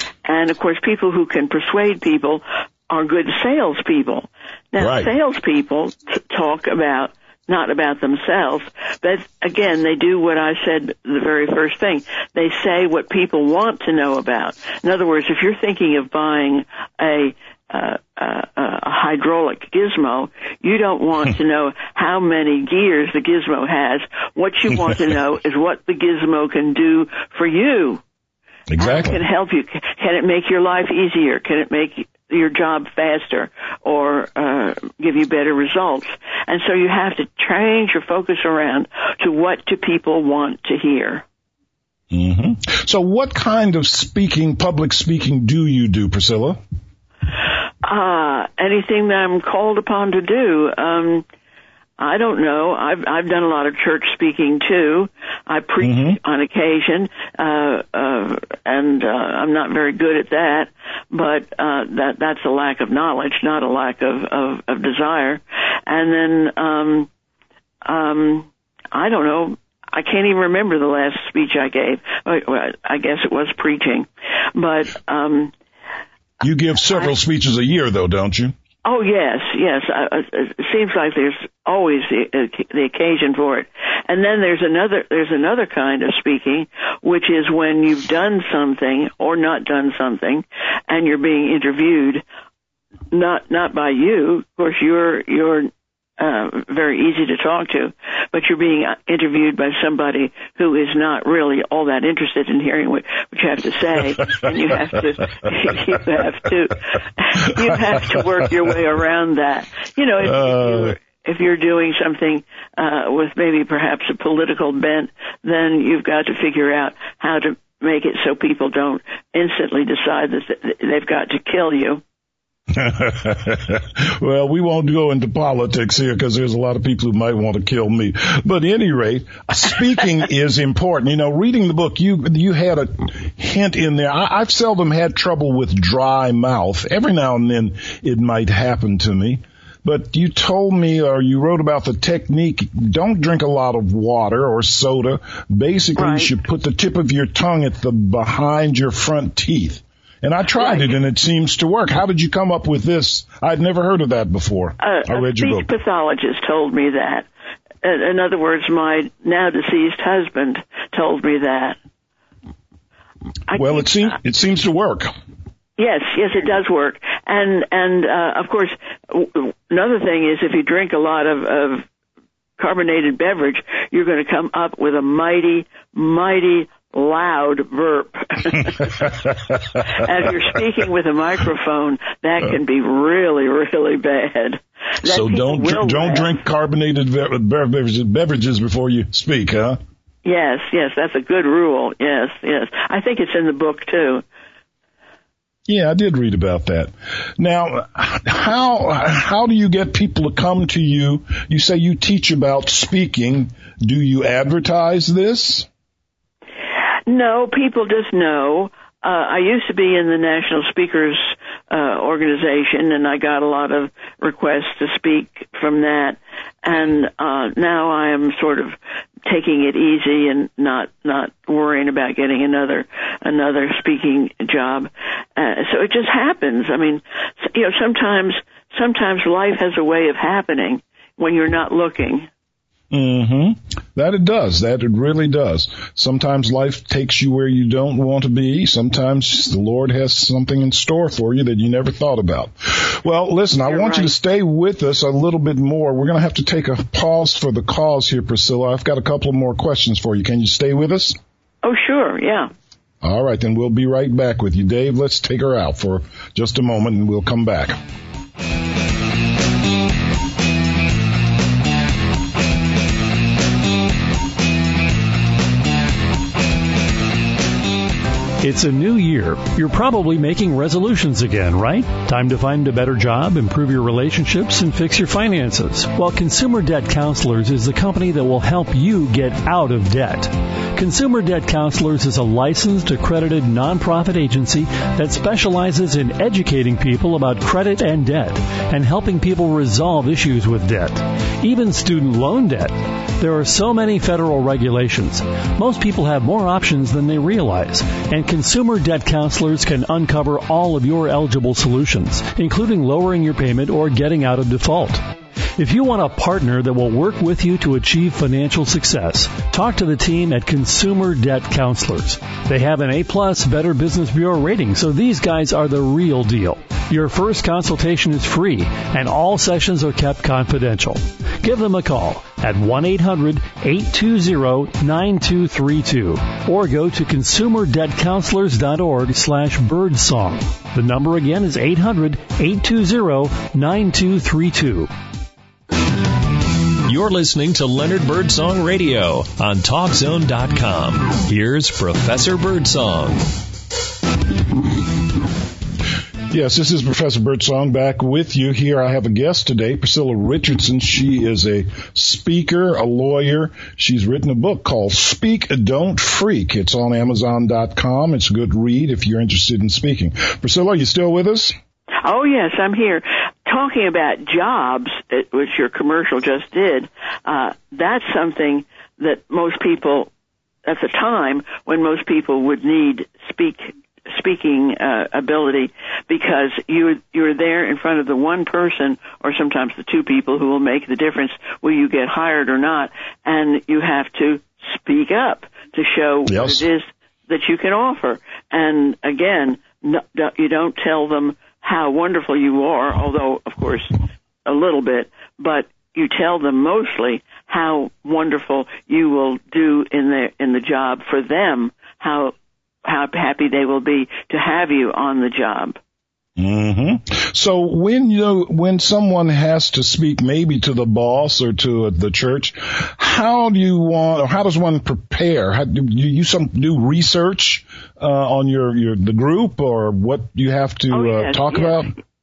And of course, people who can persuade people are good salespeople. Now, right. salespeople t- talk about not about themselves, but again, they do what I said the very first thing. They say what people want to know about. In other words, if you're thinking of buying a uh, uh, a hydraulic gizmo, you don't want to know how many gears the gizmo has. What you want to know is what the gizmo can do for you. Exactly. How can help you? Can it make your life easier? Can it make your job faster or uh, give you better results. And so you have to change your focus around to what do people want to hear. Mm-hmm. So what kind of speaking, public speaking do you do, Priscilla? Uh, anything that I'm called upon to do. Um, I don't know. I've I've done a lot of church speaking too. I preach mm-hmm. on occasion, uh, uh, and uh, I'm not very good at that. But uh, that that's a lack of knowledge, not a lack of of, of desire. And then um, um, I don't know. I can't even remember the last speech I gave. I guess it was preaching, but um, You give several I, speeches a year, though, don't you? Oh yes, yes. Uh, it seems like there's always the, uh, the occasion for it. And then there's another there's another kind of speaking, which is when you've done something or not done something, and you're being interviewed, not not by you. Of course, you're you're uh, very easy to talk to, but you're being interviewed by somebody who is not really all that interested in hearing what, what you have to say, and you have to you have to you have to work your way around that. You know, if, uh, if you're if you're doing something uh, with maybe perhaps a political bent, then you've got to figure out how to make it so people don't instantly decide that they've got to kill you. well, we won't go into politics here because there's a lot of people who might want to kill me. But at any rate, speaking is important. You know, reading the book, you you had a hint in there. I, I've seldom had trouble with dry mouth. Every now and then it might happen to me. But you told me or you wrote about the technique. Don't drink a lot of water or soda. Basically, right. you should put the tip of your tongue at the behind your front teeth. And I tried right. it and it seems to work. How did you come up with this? I'd never heard of that before. Uh, I read your book. pathologist told me that. In other words, my now deceased husband told me that. I well, it seems it seems to work. Yes, yes, it does work. And and uh, of course, another thing is if you drink a lot of, of carbonated beverage, you're going to come up with a mighty, mighty loud burp. As you're speaking with a microphone, that can be really, really bad. That so don't dr- don't drink carbonated beverages, beverages before you speak, huh? Yes, yes, that's a good rule. Yes, yes. I think it's in the book too. Yeah, I did read about that. Now, how how do you get people to come to you? You say you teach about speaking. Do you advertise this? No, people just know. Uh, I used to be in the National Speakers uh, Organization, and I got a lot of requests to speak from that. And uh, now I am sort of taking it easy and not not worrying about getting another another speaking job. Uh, so it just happens. I mean, you know, sometimes sometimes life has a way of happening when you're not looking. Mm-hmm. That it does. That it really does. Sometimes life takes you where you don't want to be. Sometimes the Lord has something in store for you that you never thought about. Well, listen, You're I want right. you to stay with us a little bit more. We're going to have to take a pause for the cause here, Priscilla. I've got a couple more questions for you. Can you stay with us? Oh, sure. Yeah. All right, then we'll be right back with you. Dave, let's take her out for just a moment and we'll come back. It's a new year. You're probably making resolutions again, right? Time to find a better job, improve your relationships, and fix your finances. Well, Consumer Debt Counselors is the company that will help you get out of debt. Consumer Debt Counselors is a licensed, accredited nonprofit agency that specializes in educating people about credit and debt and helping people resolve issues with debt, even student loan debt. There are so many federal regulations. Most people have more options than they realize, and Consumer debt counselors can uncover all of your eligible solutions, including lowering your payment or getting out of default. If you want a partner that will work with you to achieve financial success, talk to the team at Consumer Debt Counselors. They have an A-plus Better Business Bureau rating, so these guys are the real deal. Your first consultation is free, and all sessions are kept confidential. Give them a call at 1-800-820-9232 or go to consumerdebtcounselors.org slash birdsong. The number again is 800-820-9232. You're listening to Leonard Birdsong Radio on TalkZone.com. Here's Professor Birdsong. Yes, this is Professor Birdsong back with you here. I have a guest today, Priscilla Richardson. She is a speaker, a lawyer. She's written a book called Speak Don't Freak. It's on Amazon.com. It's a good read if you're interested in speaking. Priscilla, are you still with us? Oh yes, I'm here talking about jobs, which your commercial just did, uh, that's something that most people, at the time when most people would need speak speaking uh, ability because you you're there in front of the one person or sometimes the two people who will make the difference will you get hired or not and you have to speak up to show yes. what it is that you can offer and again no, you don't tell them how wonderful you are although of course a little bit but you tell them mostly how wonderful you will do in the in the job for them how how happy they will be to have you on the job. Mm-hmm. So when you when someone has to speak maybe to the boss or to the church, how do you want or how does one prepare? How, do you some do research uh, on your your the group or what you have to oh, yes, uh, talk yes. about?